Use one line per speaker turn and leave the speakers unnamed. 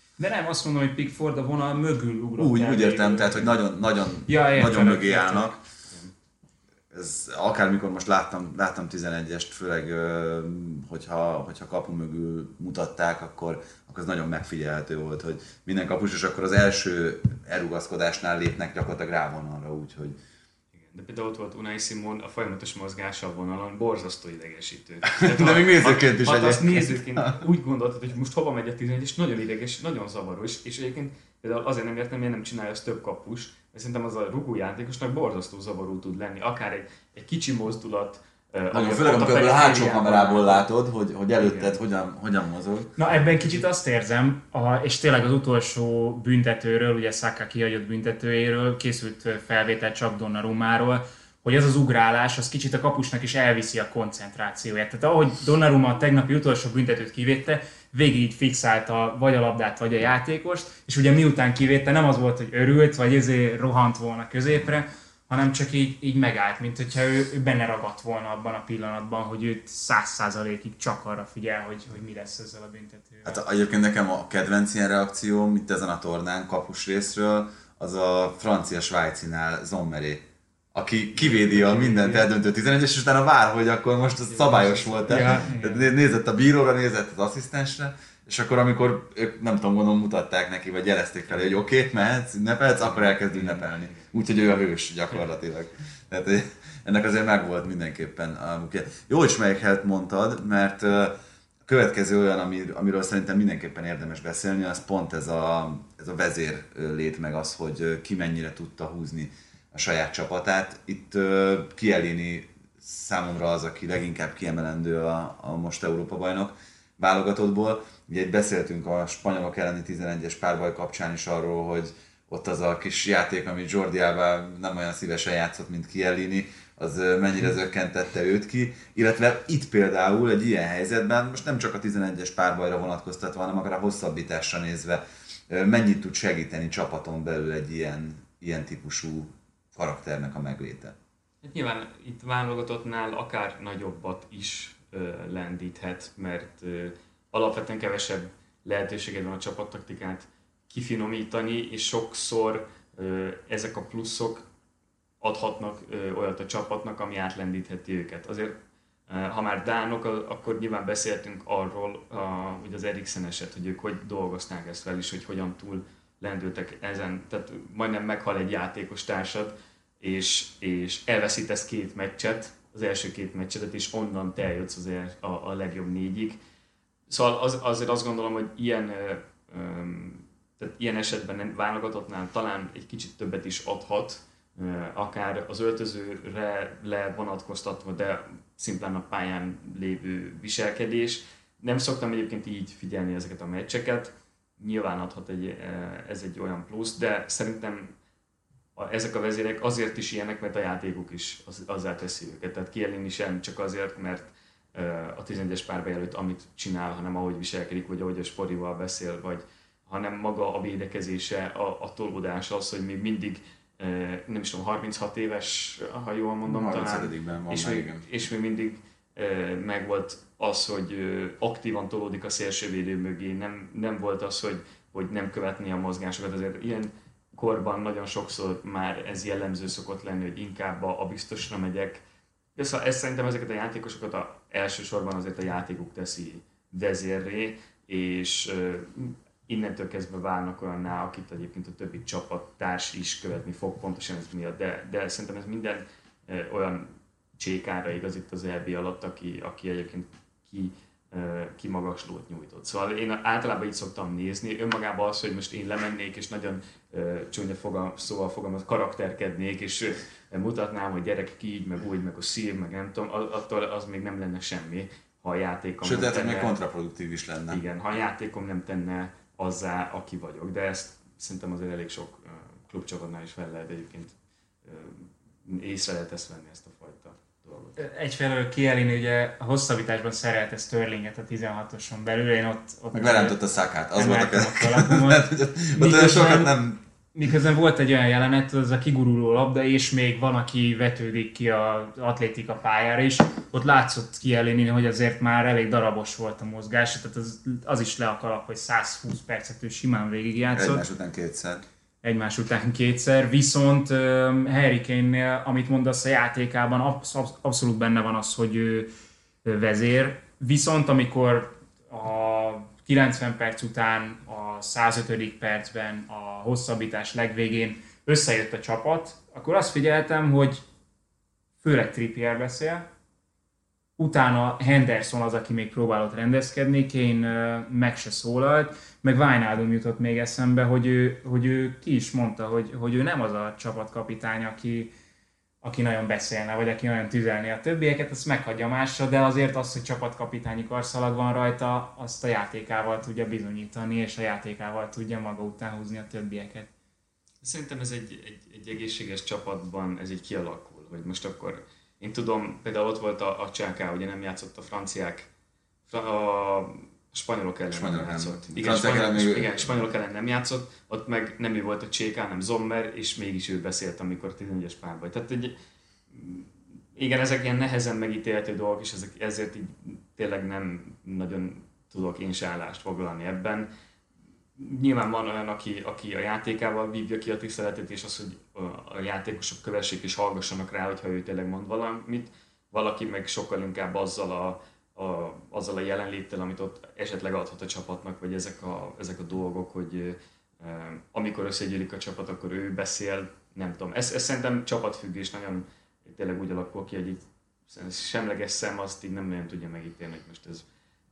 De nem azt mondom, hogy Pickford a vonal mögül ugrott
Úgy, úgy értem,
végül.
tehát hogy nagyon, nagyon,
Ja, értelek,
nagyon mögé állnak. Ez akármikor most láttam, láttam 11-est, főleg hogyha, hogyha kapu mögül mutatták, akkor, akkor ez nagyon megfigyelhető volt, hogy minden kapus, és akkor az első elrugaszkodásnál lépnek gyakorlatilag rávonalra, úgyhogy
Igen, de például ott volt Unai Simon, a folyamatos mozgása a vonalon borzasztó idegesítő.
De még nézőként is
ha azt
egyébként.
nézőként úgy gondoltad, hogy most hova megy a 11, és nagyon ideges, nagyon zavaros, és egyébként például azért nem értem, miért nem csinálja azt több kapus, mert szerintem az a rugójátékosnak borzasztó zavaró tud lenni, akár egy, egy kicsi mozdulat,
nagyon
a
főleg amikor a hátsó kamerából látod, hogy, hogy előtted hogyan, hogyan mozog.
Na ebben kicsit azt érzem, a, és tényleg az utolsó büntetőről, ugye Saka kihagyott büntetőjéről készült felvétel csak Donnarumáról, hogy az az ugrálás, az kicsit a kapusnak is elviszi a koncentrációját. Tehát ahogy Donnarumma a tegnapi utolsó büntetőt kivédte, végig így fixálta vagy a labdát, vagy a játékost, és ugye miután kivédte, nem az volt, hogy örült, vagy ezért rohant volna középre, hanem csak így, így megállt, mint hogyha ő, ő benne ragadt volna abban a pillanatban, hogy őt száz százalékig csak arra figyel, hogy, hogy mi lesz ezzel a büntetővel.
Hát egyébként nekem a kedvenc ilyen reakcióm itt ezen a tornán kapus részről, az a francia-svájcinál Zommeré, aki kivédi a mindent eldöntő 11 és utána vár, hogy akkor most ez szabályos volt-e.
Ja,
nézett a bíróra, nézett az asszisztensre, és akkor amikor ők nem tudom, gondolom mutatták neki, vagy jelezték fel, hogy oké, okay, mehetsz, ünnepelsz, akkor elkezd ünnepelni. Úgyhogy ő a hős gyakorlatilag. Tehát hogy ennek azért megvolt mindenképpen a munkja. Jó, hogy Schmeichelt mondtad, mert ö, a következő olyan, ami, amiről szerintem mindenképpen érdemes beszélni, az pont ez a, ez a vezér ö, lét meg az, hogy ki mennyire tudta húzni a saját csapatát. Itt uh, Kielini számomra az, aki leginkább kiemelendő a, a most Európa bajnok válogatottból. Ugye beszéltünk a spanyolok elleni 11-es párbaj kapcsán is arról, hogy ott az a kis játék, amit Jordi Alba nem olyan szívesen játszott, mint Kielini, az mennyire zökkentette őt ki, illetve itt például egy ilyen helyzetben, most nem csak a 11-es párbajra vonatkoztatva, hanem akár a hosszabbításra nézve, mennyit tud segíteni csapaton belül egy ilyen, ilyen típusú karakternek a megléte.
Hát nyilván itt válogatottnál akár nagyobbat is ö, lendíthet, mert ö, alapvetően kevesebb lehetőséged van a csapattaktikát kifinomítani, és sokszor ö, ezek a pluszok adhatnak ö, olyat a csapatnak, ami átlendítheti őket. Azért, ö, ha már Dánok, akkor nyilván beszéltünk arról, a, hogy az Eriksen eset, hogy ők hogy dolgozták ezt fel, és hogy hogyan túl lendültek ezen. Tehát majdnem meghal egy játékos társad, és, és elveszítesz két meccset, az első két meccsedet, és onnan te eljutsz az a, a legjobb négyig. Szóval az, azért azt gondolom, hogy ilyen, tehát ilyen esetben válogatottnál talán egy kicsit többet is adhat, akár az öltözőre levonatkoztatva, de szimplán a pályán lévő viselkedés. Nem szoktam egyébként így figyelni ezeket a meccseket, nyilván adhat egy, ez egy olyan plusz, de szerintem a, ezek a vezérek azért is ilyenek, mert a játékuk is az, azzá teszi őket. Tehát Kielini sem csak azért, mert a 11-es párbaj előtt amit csinál, hanem ahogy viselkedik, vagy ahogy a sporival beszél, vagy hanem maga a védekezése, a, a tolódás az, hogy még mindig nem is tudom, 36 éves, ha jól mondom, talán, és, még, és még mindig megvolt az, hogy aktívan tolódik a szélsővédő mögé, nem, nem volt az, hogy, hogy nem követni a mozgásokat, azért ilyen korban nagyon sokszor már ez jellemző szokott lenni, hogy inkább a, a biztosra megyek. De szóval ez szerintem ezeket a játékosokat a, elsősorban azért a játékuk teszi vezérré, és innentől kezdve válnak olyanná, akit egyébként a többi csapattárs is követni fog. Pontosan ez miatt, de, de szerintem ez minden olyan csékára igaz itt az EB alatt, aki, aki egyébként ki, ki magaslót nyújtott. Szóval én általában így szoktam nézni, önmagában az, hogy most én lemennék és nagyon csúnya fogam, szóval fogam, karakterkednék, és mutatnám, hogy gyerek így, meg úgy, meg a szív, meg nem tudom, attól az még nem lenne semmi, ha a játékom
Sőt, tenne, még kontraproduktív is lenne.
Igen, ha a játékom nem tenne azzá, aki vagyok. De ezt szerintem azért elég sok klubcsapatnál is fel lehet egyébként észre lehet ezt venni ezt a.
Egyfelől Kielin ugye a hosszabbításban szerelte Sterlinget a 16-oson belül, én ott... ott
Meg lerántott a szakát, az volt a kezdet. Ott olyan sokat nem
miközben volt egy olyan jelenet, az a kiguruló labda, és még van, aki vetődik ki az atlétika pályára is, ott látszott kielini, hogy azért már elég darabos volt a mozgás, tehát az, az is le a kalap, hogy 120 percet ő simán végigjátszott.
Egymás után kétszer.
Egymás után kétszer, viszont Harry Kane-nél, amit mondasz a játékában, absz- abszolút benne van az, hogy ő vezér, viszont amikor a 90 perc után a 105. percben a hosszabbítás legvégén összejött a csapat, akkor azt figyeltem, hogy főleg Trippier beszél, utána Henderson az, aki még próbálott rendezkedni, Kane meg se szólalt, meg Wijnaldum jutott még eszembe, hogy ő, hogy ő ki is mondta, hogy, hogy ő nem az a csapatkapitány, aki, aki nagyon beszélne, vagy aki nagyon tüzelni a többieket, azt meghagyja másra, de azért az, hogy csapatkapitányi karszalag van rajta, azt a játékával tudja bizonyítani, és a játékával tudja maga után húzni a többieket.
Szerintem ez egy, egy, egy egészséges csapatban, ez így kialakul, hogy most akkor én tudom, például ott volt a, a Csáká, ugye nem játszott a franciák, a spanyolok ellen spanyolok nem játszott. Igen, spanyolok, még... igen, spanyolok ellen nem játszott, ott meg nem ő volt a Cséká, hanem Zommer, és mégis ő beszélt, amikor 11-es párbaj. Tehát egy, igen, ezek ilyen nehezen megítélhető dolgok, és ezek, ezért így tényleg nem nagyon tudok én se állást foglalni ebben. Nyilván van olyan, aki, aki a játékával vívja ki a tiszteletét, és az, hogy a játékosok kövessék és hallgassanak rá, hogyha ő tényleg mond valamit. Valaki meg sokkal inkább azzal a, a, azzal a jelenléttel, amit ott esetleg adhat a csapatnak, vagy ezek a, ezek a dolgok, hogy amikor összegyűlik a csapat, akkor ő beszél, nem tudom. Ez, ez szerintem csapatfüggés nagyon tényleg úgy alakul ki, hogy itt semleges szem azt így nem nagyon tudja megítélni, hogy most ez